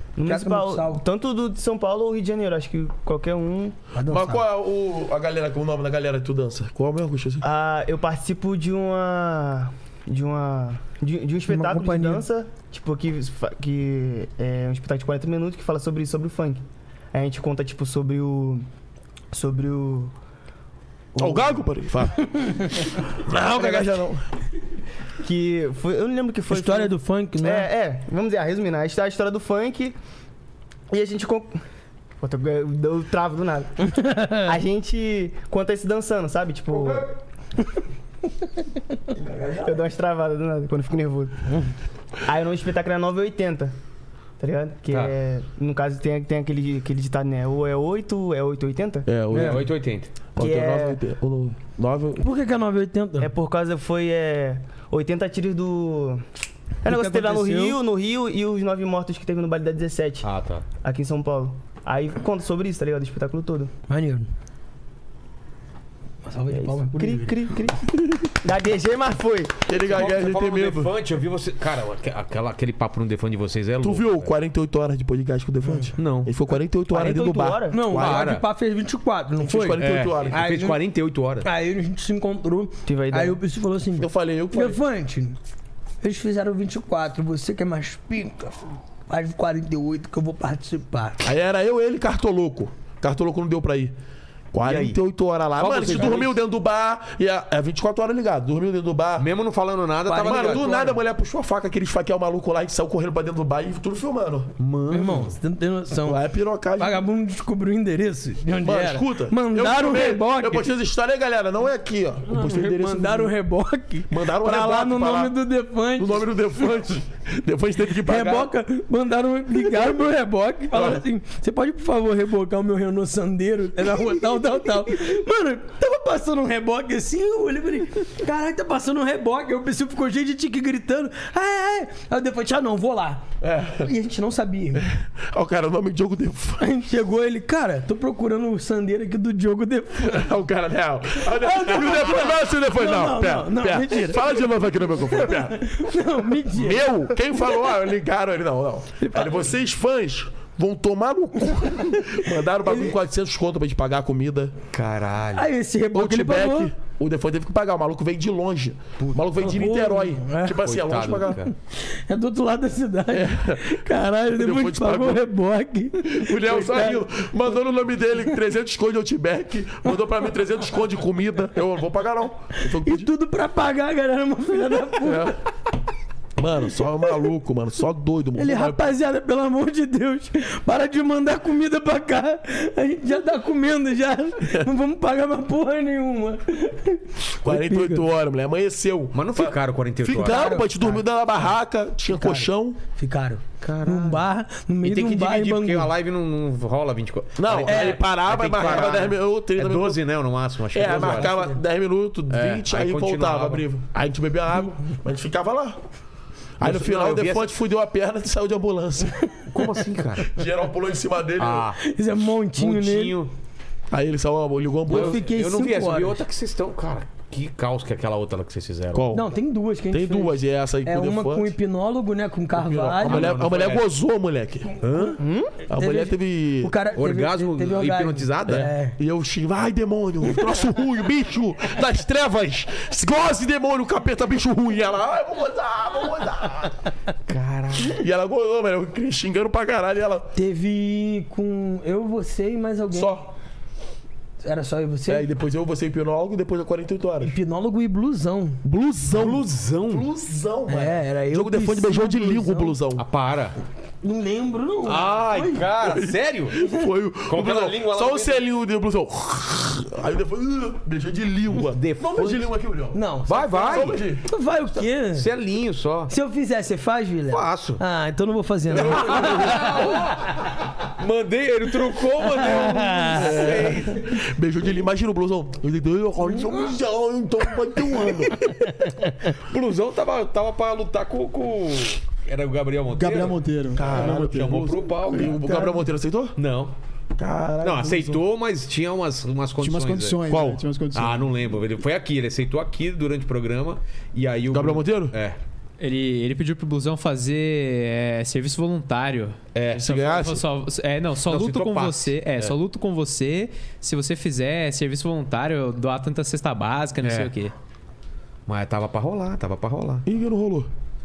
No Teatro municipal, Municipal. tanto do de São Paulo ou Rio de Janeiro, acho que qualquer um. Vai dançar. Mas qual é o, a galera, o nome da galera que tu dança? Qual é o mesmo? Deixa eu ver. Ah, eu participo de uma. De uma. De, de um espetáculo de companhia. dança, tipo, que, fa- que é um espetáculo de 40 minutos que fala sobre, sobre o funk. Aí a gente conta, tipo, sobre o. Sobre o. Ó, o Gago, peraí. Fala. Ah, não, Ah, Gaga já não. Que foi. Eu não lembro o que foi. História foi- do funk, né? É, é, vamos dizer, resumindo, a histó- a história do funk. E a gente. Con... Pô, tô- eu eu travo do nada. A gente conta isso dançando, sabe? Tipo. Eu dou umas travadas do nada quando eu fico nervoso. Aí no espetáculo é 980. Tá ligado? Que Tá. é. No caso tem, tem aquele, aquele ditado, né? Ou é 8, é 880? É, o É, 880. Ó, Que tem é- 9, o 9, Por que, que é 980? É por causa, foi é, 80 tiros do. É um negócio que teve lá no aconteceu? Rio, no Rio e os nove mortos que teve no baile da 17. Ah, tá. aqui em São Paulo. Aí conta sobre isso, tá ligado? O espetáculo todo. Maneiro. Uma salva É de palmas isso. por Cri, ele. cri, cri. Gaguejei, mas foi. Ele gagueja, Você ele falou tem do medo. Defante, eu vi você. Cara, aque- aquela, aquele papo no Defante de vocês é louco. Tu viu velho. 48 horas de podcast com o Defante? É. Não. Ele ficou 48 horas dentro do 48 bar. horas? Não, o Para. Rádio de Pá fez 24, não Fez foi? 48 É. horas. Ele fez Aí- 48 horas. ah, Aí a gente se encontrou. Tive a ideia. Aí o Psy falou assim: Eu falei, eu que falei. Elefante, eles fizeram 24, você que é mais pica, faz 48 que eu vou participar. Aí era eu, ele e Cartoloco. Cartoloco não deu pra ir. 48 horas lá. Qual mano, a gente vocês dormiu dentro do bar. E a, é 24 horas ligado. Dormiu dentro do bar. Mesmo não falando nada, tava Mano, ligado. do nada a mulher puxou a faca, aquele esfaquear o maluco lá e saiu correndo pra dentro do bar e tudo filmando. Meu irmão, você não tem noção. Lá é pirocagem. Vagabundo descobriu o endereço de onde Mano, era. escuta. Mandaram eu o filmei. reboque. Eu postei essa história aí, galera. Não é aqui, ó. Eu postei o endereço. Mandaram o reboque. Mandaram o pra lá reboque no pra nome lá. do Defante. O nome do Defante. Defante teve que pagar. Reboca, mandaram, ligaram pro reboque e falaram assim: você pode, por favor, rebocar o meu Renault Sandeiro? É na rua tal, tal, tal. Mano, tava passando um reboque assim, eu olhei e falei: caralho, tá passando um reboque. Aí o pessoal ficou cheio de tique gritando: ai, ai. Aí o Defante, ah, não, vou lá. É. E a gente não sabia. irmão. Ó, cara, o nome do Diogo Defante. A gente chegou ele, cara, tô procurando o Sandeiro aqui do Diogo Defante. É o cara, não. E o Defante, não, se o Defante, Não, não. não, Pera, não, não, pera. mentira. Fala de novo aqui no meu microfone, pera. Não, mentira. Eu? Quem falou? Ah, ligaram ele. Não, não. Olha, vocês fãs vão tomar no cu. Mandaram o bagulho com 400 conto pra gente pagar a comida. Caralho. Aí esse O reboque ele pagou. Tibeck, o Defante teve que pagar. O maluco veio de longe. O maluco veio de Niterói. É. Tipo assim, é longe Coitado do pra cá. cara. É do outro lado da cidade. É. Caralho, depois, Depois pagou pagou. o reboque. O Léo saiu, mandou no nome dele 300 conto de Outback, mandou pra mim 300 conto de comida. Eu não vou pagar, não. Eu tô- E tudo pra pagar, galera, uma filha da puta. É. Mano, só maluco, mano. Só doido, mano. Ele, Vai- rapaziada, pelo amor de Deus, para de mandar comida pra cá. A gente já tá comendo já. Não vamos pagar mais porra nenhuma. 48 horas, mulher. Amanheceu. Mas não ficaram 48 horas. Ficaram, pô. A gente dormiu dentro da barraca, tinha colchão. Ficaram. Num bar, no meio E tem de um que bar em dividir, porque Bangu. a live não, não rola 24. Não, é, ele parava tem e que marcava parar, 10 né? minutos, É 30 minutos. 12, né? No máximo, acho que É, 12 aí horas. É, marcava 10 minutos, 20, aí aí, continuava. voltava, abria. Aí a gente bebia água, a gente ficava lá. Aí no Não, final eu o vi Defante fudeu a perna e saiu de ambulância. Como assim, cara? Geral pulou em cima dele. Ah, Isso é montinho, nele. montinho. Aí ele saiu, ligou a Eu ambulância. fiquei Eu não vi cinco essa, eu vi horas. outra que vocês estão. Cara, que caos que é aquela outra lá que vocês fizeram. Qual? Não, tem duas que a gente Tem fez. duas, e essa aí É o uma com Defante. hipnólogo, né? Com A Carvalho. mulher, não a mulher foi gozou, moleque. Hum? A mulher teve. O cara teve- Orgasmo teve orgasmo. hipnotizada? É. E eu xingo, ai demônio, troço ruim, bicho das trevas, goze demônio, capeta, bicho ruim. E ela, ai, vou gozar, vou gozar. Caralho. E ela gozou, mano, eu xingando pra caralho. E ela, Teve com eu, você e mais alguém. só. Era só eu e você? É, e depois eu, você e o hipnólogo, e depois a 48 horas. Hipnólogo e blusão. Blusão. Blusão. Blusão, mano. É, era eu. Jogo que Defante sim, beijou de língua o blusão. Ah, para. Não lembro, não. Ai, cara, sério? Foi o. o Colocando blusão. a língua lá Só no o meio. selinho do blusão. Aí o Defante uh, beijou de língua. Vamos beijar de língua aqui, Julião. Não. Vai, vai. Vamos de. Vai o quê? Selinho é só. Se eu fizer, você faz, Vila? Faço. Ah, então não vou fazer, não. Mandei, ele trocou, mandei um. Sei. Beijou de língua. Imagina o blusão. Eu dei dois olhos, Ah. eu blusão, então bateu um ano. Blusão tava, tava pra lutar com, com. Era o Gabriel Monteiro? é? Gabriel Monteiro. Gabriel Caralho, Monteiro. Tá, chamou pro Tá. pau. E o cara. Gabriel Monteiro aceitou? Não. Caralho. Não, aceitou, mas tinha umas, umas condições. Tinha umas aí. condições. Qual? né? Tinha umas condições. Ah, não lembro. Ele foi aqui, ele aceitou aqui durante o programa. E aí o. Gabriel Monteiro? É. Ele, ele pediu pro Blusão fazer é, serviço voluntário. É, Ele se só- ganhasse? só- é, não, só Não, se luto com topasse. você. É, só luto com você se você fizer serviço voluntário, eu doar tanta cesta básica, não É. sei o quê. Mas tava pra rolar, tava pra rolar. Ih, não rolou.